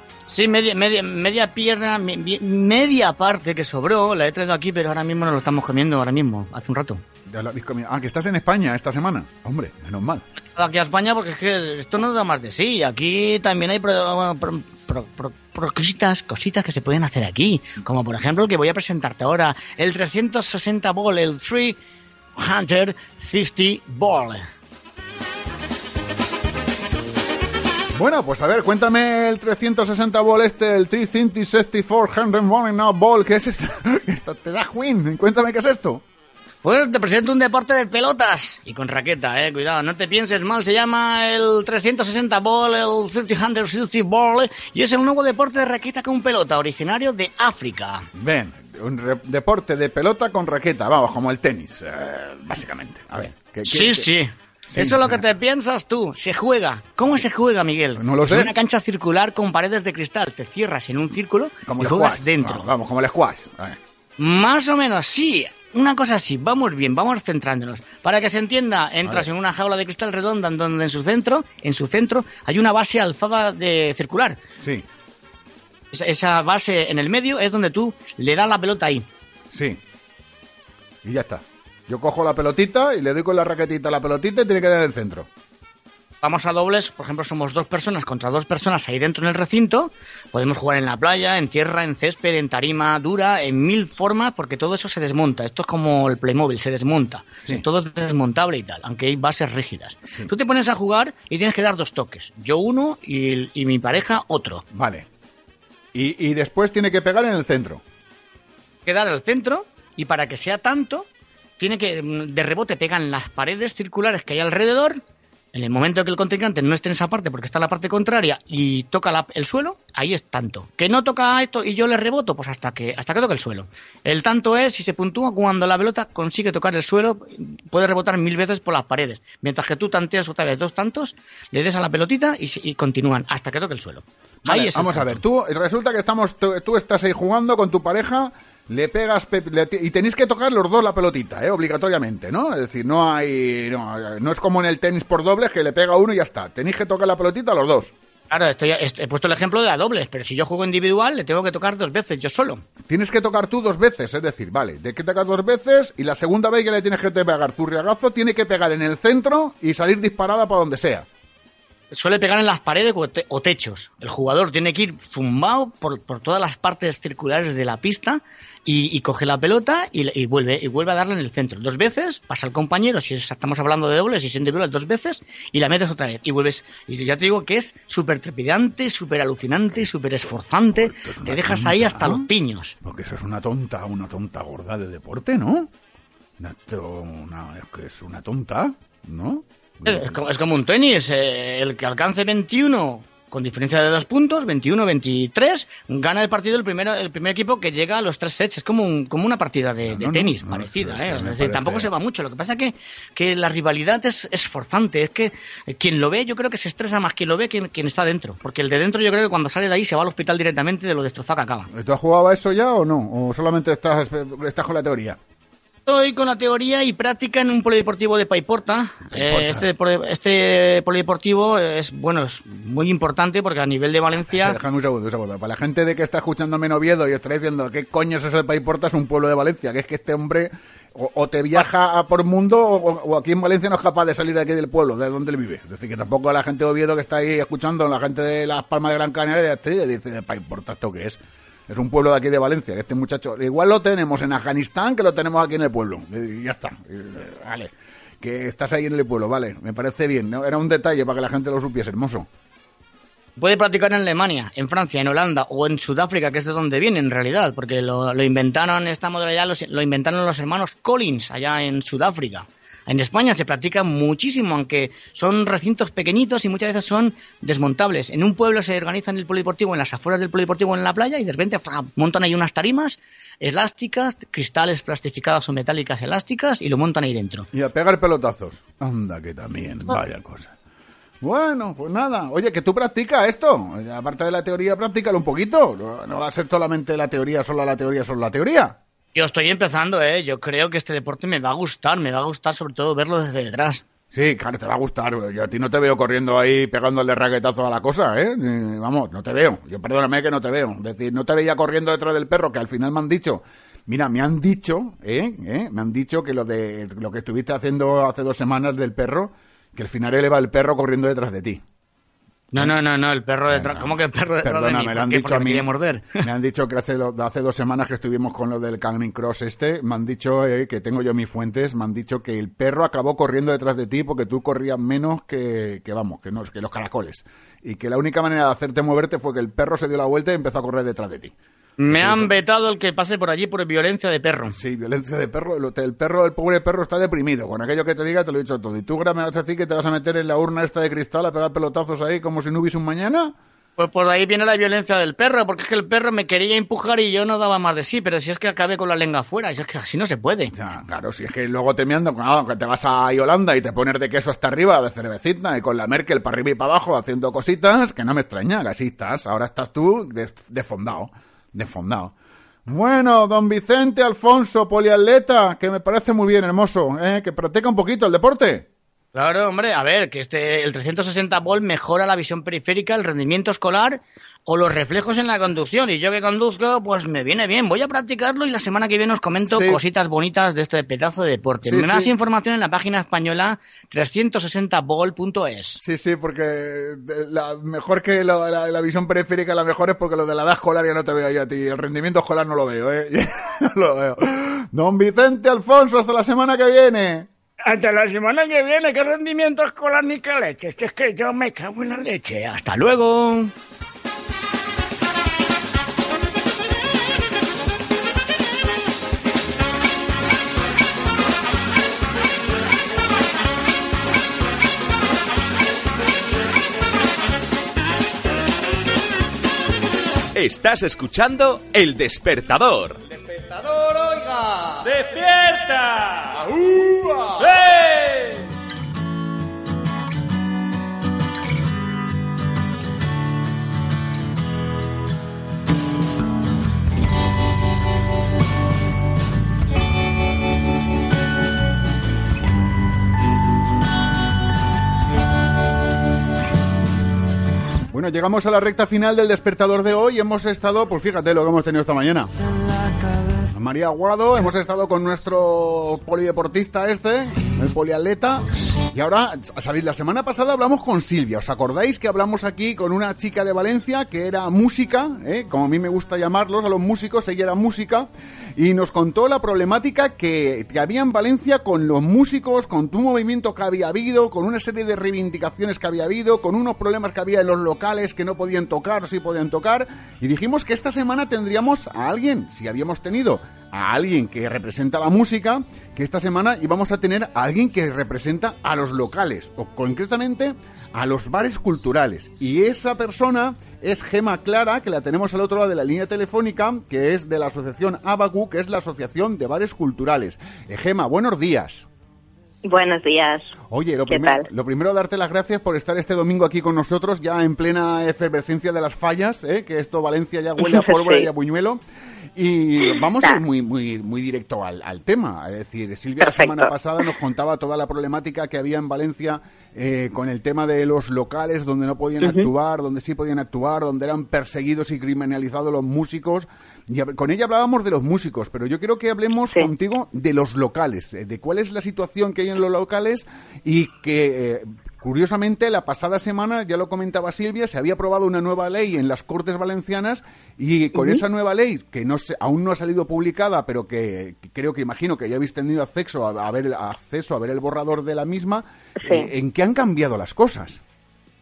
Sí, media, media, media pierna, media parte que sobró, la he traído aquí, pero ahora mismo no lo estamos comiendo, ahora mismo, hace un rato. Ah, que estás en España esta semana. Hombre, menos mal. Aquí a España porque es que esto no da más de sí. Aquí también hay cositas, cositas que se pueden hacer aquí. Como por ejemplo el que voy a presentarte ahora, el 360 Ball, el 350 Ball. Bueno, pues a ver, cuéntame el 360 ball este, el 364 now ball, ¿qué es esto? te da Queen, cuéntame qué es esto. Pues te presento un deporte de pelotas y con raqueta, eh, cuidado, no te pienses mal, se llama el 360 ball, el 360 ball y es un nuevo deporte de raqueta con pelota, originario de África. Ven, un deporte de pelota con raqueta, vamos, como el tenis, eh, básicamente. A ver. sí, sí. Eso es lo que te piensas tú. Se juega. ¿Cómo se juega, Miguel? No lo sé. Es una cancha circular con paredes de cristal. Te cierras en un círculo y juegas dentro. Vamos, como el squash. Más o menos, sí. Una cosa así. Vamos bien, vamos centrándonos. Para que se entienda, entras en una jaula de cristal redonda en donde en su centro, en su centro, hay una base alzada de circular. Sí. Esa, esa base en el medio es donde tú le das la pelota ahí. Sí. Y ya está. Yo cojo la pelotita y le doy con la raquetita a la pelotita y tiene que dar en el centro. Vamos a dobles, por ejemplo, somos dos personas contra dos personas ahí dentro en el recinto. Podemos jugar en la playa, en tierra, en césped, en tarima dura, en mil formas, porque todo eso se desmonta. Esto es como el Playmobil, se desmonta. Todo es desmontable y tal, aunque hay bases rígidas. Tú te pones a jugar y tienes que dar dos toques. Yo uno y, mi pareja otro. Vale. Y, y después tiene que pegar en el centro. Quedar al centro y para que sea tanto, tiene que de rebote pegan las paredes circulares que hay alrededor. En el momento que el contrincante no esté en esa parte porque está en la parte contraria y toca el suelo, ahí es tanto. Que no toca esto y yo le reboto, pues hasta que hasta que toque el suelo. El tanto es si se puntúa cuando la pelota consigue tocar el suelo, puede rebotar mil veces por las paredes. Mientras que tú tanteas otra vez dos tantos, le des a la pelotita y, continúan hasta que toque el suelo. ahí vamos a ver, tú resulta que estamos tú estás ahí jugando con tu pareja le pegas y tenéis que tocar los dos la pelotita, ¿eh? obligatoriamente, ¿no? Es decir, no hay no, es como en el tenis por dobles que le pega uno y ya está. Tenéis que tocar la pelotita los dos. Claro, estoy, he puesto el ejemplo de a dobles, pero si yo juego individual le tengo que tocar dos veces yo solo. Tienes que tocar tú dos veces, es decir, vale, de que tocar dos veces y la segunda vez que le tienes que pegar zurriagazo tiene que pegar en el centro y salir disparada para donde sea suele pegar en las paredes o, techos. El jugador tiene que ir zumbado por, todas las partes circulares de la pista y, coge la pelota y, vuelve y vuelve a darle en el centro. Dos veces, pasa al compañero, si estamos hablando de dobles, si es individual, dos veces, y la metes otra vez. Y vuelves. Y ya te digo que es súper trepidante, súper alucinante, súper esforzante. Te dejas ahí hasta los piños. Porque eso es una tonta, una tonta gorda de deporte, ¿no? es que es una tonta, ¿no? Es como, un tenis, eh, el que alcance 21 con diferencia de dos puntos, 21-23, gana el partido el, primero, el primer equipo que llega a los tres sets. Es como, un, como una partida de, tenis parecida. ¿eh? tampoco se va mucho. Lo que pasa es que, que la rivalidad es, es forzante. Es que quien lo ve, yo creo que se estresa más quien lo ve que quien está dentro. Porque el de dentro, yo creo que cuando sale de ahí se va al hospital directamente de lo destrozado que acaba. ¿Tú has jugado a eso ya o no? ¿O solamente estás, estás con la teoría? Estoy con la teoría y práctica en un polideportivo de Paiporta. Eh, este, este polideportivo es bueno, es muy importante porque a nivel de Valencia. Déjame un segundo, un segundo. Para la gente de que está escuchando en Oviedo y estaréis viendo qué coño es eso de Paiporta, es un pueblo de Valencia, que es que este hombre o, te viaja a por mundo o, aquí en Valencia no es capaz de salir de aquí del pueblo, de donde él vive. Es decir, que tampoco la gente de Oviedo que está ahí escuchando, la gente de Las Palmas de Gran Canaria, te dice, Paiporta, ¿esto qué es? Es un pueblo de aquí de Valencia. Este muchacho, igual lo tenemos en Afganistán que lo tenemos aquí en el pueblo. Y ya está. Vale. Que estás ahí en el pueblo, vale. Me parece bien. Era un detalle para que la gente lo supiese, hermoso. Puede practicar en Alemania, en Francia, en Holanda o en Sudáfrica, que es de donde viene en realidad, porque lo, inventaron, esta modalidad lo inventaron los hermanos Collins allá en Sudáfrica. En España se practica muchísimo, aunque son recintos pequeñitos y muchas veces son desmontables. En un pueblo se organizan el polideportivo en las afueras del polideportivo en la playa y de repente montan ahí unas tarimas elásticas, cristales plastificadas o metálicas elásticas y lo montan ahí dentro. Y a pegar pelotazos. Anda que también, vaya cosa. Bueno, pues nada. Oye, que tú practicas esto. Aparte de la teoría, practícalo un poquito. No va a ser solamente la teoría, solo la teoría, solo la teoría. Yo estoy empezando, ¿eh? Yo creo que este deporte me va a gustar, me va a gustar sobre todo verlo desde detrás. Sí, claro, te va a gustar. Yo a ti no te veo corriendo ahí pegándole raquetazo a la cosa, ¿eh? Vamos, no te veo. Yo perdóname que no te veo. Es decir, no te veía corriendo detrás del perro, que al final me han dicho... Mira, me han dicho, ¿eh? ¿eh? Me han dicho que lo de lo que estuviste haciendo hace dos semanas del perro, que al final él va el perro corriendo detrás de ti. No, no, no, no, el perro detrás. ¿Cómo que el perro detrás Perdona, de mí? me han dicho a mí. Me, morder? me han dicho que hace, hace dos semanas que estuvimos con lo del Canning Cross este, me han dicho eh, que tengo yo mis fuentes, me han dicho que el perro acabó corriendo detrás de ti porque tú corrías menos que, que vamos, que, no, que los caracoles. Y que la única manera de hacerte moverte fue que el perro se dio la vuelta y empezó a correr detrás de ti. Me han vetado el que pase por allí por violencia de perro. Sí, violencia de perro. El, perro, el pobre perro está deprimido. Con aquello que te diga te lo he dicho todo. ¿Y tú, me vas a decir que te vas a meter en la urna esta de cristal a pegar pelotazos ahí como si no hubiese un mañana? Pues por ahí viene la violencia del perro, porque es que el perro me quería empujar y yo no daba más de sí, pero si es que acabé con la lengua afuera, y es que así no se puede. Ya, claro, si es que luego te miando, claro, que te vas a Holanda y te pones de queso hasta arriba, de cervecita, y con la Merkel para arriba y para abajo haciendo cositas, que no me extraña, que así estás. Ahora estás tú desfondado, desfondado. Bueno, don Vicente Alfonso, poliatleta, que me parece muy bien, hermoso, ¿eh? que practica un poquito el deporte. Claro, hombre, a ver, que este el 360 volt mejora la visión periférica, el rendimiento escolar o los reflejos en la conducción. Y yo que conduzco, pues me viene bien. Voy a practicarlo y la semana que viene os comento cositas bonitas de este pedazo de deporte. Más información en la página española 360volt.es. Sí, sí, porque la, mejor que la, visión periférica, la mejor es porque lo de la edad escolar ya no te veo yo a ti. El rendimiento escolar no lo veo, ¿eh? no lo veo. Don Vicente Alfonso, hasta la semana que viene. Hasta la semana que viene, ¿qué rendimiento escolar ni qué leche? Es que, es que yo me cago en la leche. Hasta luego. Estás escuchando El Despertador. ¡El despertador, oiga! ¡Despierta! ¡Ahúa! ¡Eh! Bueno, llegamos a la recta final del despertador de hoy. Hemos estado, pues fíjate lo que hemos tenido esta mañana. María Aguado, hemos estado con nuestro polideportista este, el poliatleta. Y ahora, sabéis, la semana pasada hablamos con Silvia. ¿Os acordáis que hablamos aquí con una chica de Valencia que era música, eh? como a mí me gusta llamarlos, a los músicos, ella era música, y nos contó la problemática que, que había en Valencia con los músicos, con tu movimiento que había habido, con una serie de reivindicaciones que había habido, con unos problemas que había en los locales que no podían tocar o sí podían tocar. Y dijimos que esta semana tendríamos a alguien, si habíamos tenido a alguien que representa la música, que esta semana íbamos a tener a alguien que representa a los locales, o concretamente a los bares culturales. Y esa persona es Gema Clara, que la tenemos al otro lado de la línea telefónica, que es de la asociación Abacu, que es la Asociación de Bares Culturales. Eh, Gema, buenos días. Buenos días. Oye, lo, primero, lo primero, darte las gracias por estar este domingo aquí con nosotros, ya en plena efervescencia de las fallas, ¿eh? que esto Valencia ya huele a pólvora y a buñuelo. Y vamos a ir muy, muy, muy directo al, tema. Es decir, Silvia la semana pasada nos contaba toda la problemática que había en Valencia eh, con el tema de los locales donde no podían actuar, donde sí podían actuar, donde eran perseguidos y criminalizados los músicos. Y con ella hablábamos de los músicos, pero yo quiero que hablemos contigo de los locales, eh, de cuál es la situación que hay en los locales y que, eh, Curiosamente, la pasada semana, ya lo comentaba Silvia, se había aprobado una nueva ley en las Cortes Valencianas y con esa nueva ley, que no se, aún no ha salido publicada, pero que, creo que imagino que ya habéis tenido acceso a, ver, acceso a ver el borrador de la misma, eh, ¿en qué han cambiado las cosas?